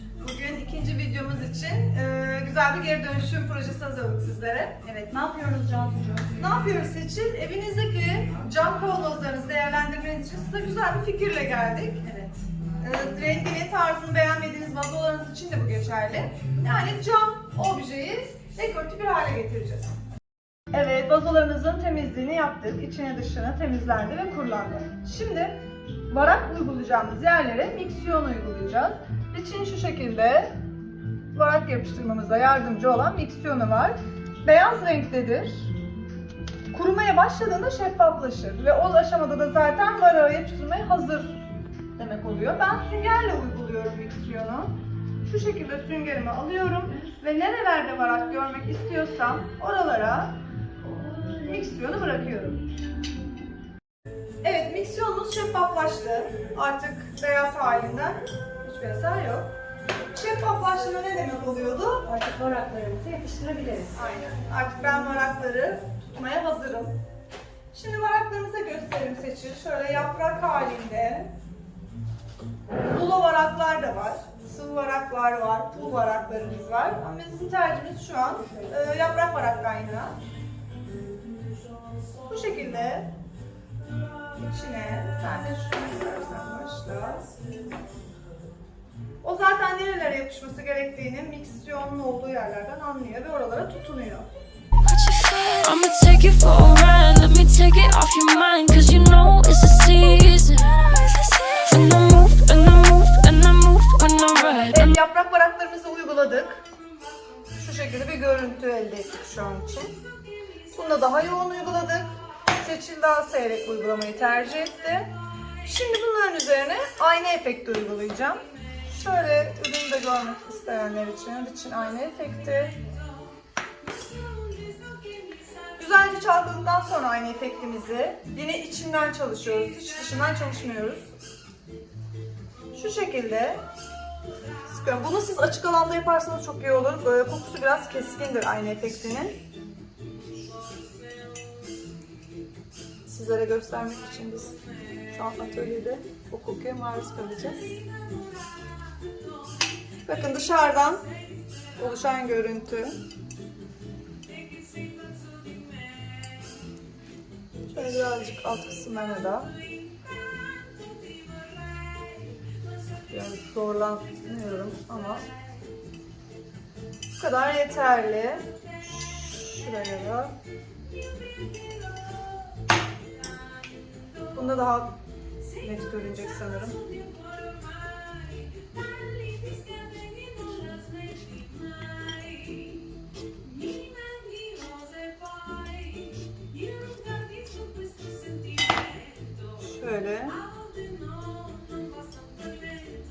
Bugün ikinci videomuz için e, güzel bir geri dönüşüm projesi hazırladık sizlere. Evet, ne yapıyoruz Cansucuğum? Ne yapıyoruz Seçil? Evinizdeki cam kavanozlarınızı değerlendirmeniz için size güzel bir fikirle geldik. Evet. E, rengini, tarzını beğenmediğiniz vazolarınız için de bu geçerli. Yani cam objeyi dekoratif bir hale getireceğiz. Evet, vazolarımızın temizliğini yaptık. İçine dışına temizlendi ve kurulandı. Şimdi varak uygulayacağımız yerlere miksiyon uygulayacağız. İçin şu şekilde varak yapıştırmamıza yardımcı olan miksiyonu var. Beyaz renktedir. Kurumaya başladığında şeffaflaşır ve o aşamada da zaten varağı yapıştırmaya hazır demek oluyor. Ben süngerle uyguluyorum miksiyonu. Şu şekilde süngerimi alıyorum ve nerelerde varak görmek istiyorsam oralara miksiyonu bırakıyorum. Evet, miksiyonumuz şeffaflaştı. Artık beyaz halinden hiçbir eser yok. Şeffaflaştığında ne demek oluyordu? Artık varaklarımızı yapıştırabiliriz. Aynen. Artık ben varakları tutmaya hazırım. Şimdi varaklarımıza gösterim seçil. Şöyle yaprak halinde. Rulo varaklar da var. Sıvı varaklar var. Pul varaklarımız var. Ama bizim tercihimiz şu an e, yaprak varak kaynağı. Bu şekilde içine sen de başla. O zaten nerelere yapışması gerektiğini miksiyonun olduğu yerlerden anlıyor ve oralara tutunuyor. I'ma take you for a ride. Let me take it off your mind. Cause you know it's a season. And I move, and I move, and I move when I ride. Evet, yaprak varaklarımızı uyguladık. Şu şekilde bir görüntü elde ettik şu an için. Bunda daha yoğun uyguladık. Seçil daha seyrek uygulamayı tercih etti. Şimdi bunların üzerine ayna efekti uygulayacağım. Şöyle ürünü de görmek isteyenler için, için ayna efekti. Güzelce çaldıktan sonra ayna efektimizi yine içinden çalışıyoruz, hiç dışından çalışmıyoruz. Şu şekilde sıkıyorum. Bunu siz açık alanda yaparsanız çok iyi olur. Kokusu biraz keskindir ayna efektinin. Sizlere göstermek için biz şu an atölyede o kokuya maruz kalacağız. Bakın dışarıdan oluşan görüntü. Şöyle birazcık alt kısımlarına da Biraz zorlanıyorum ama bu kadar yeterli. Şuraya da. Bunda daha net görünecek sanırım. Şöyle.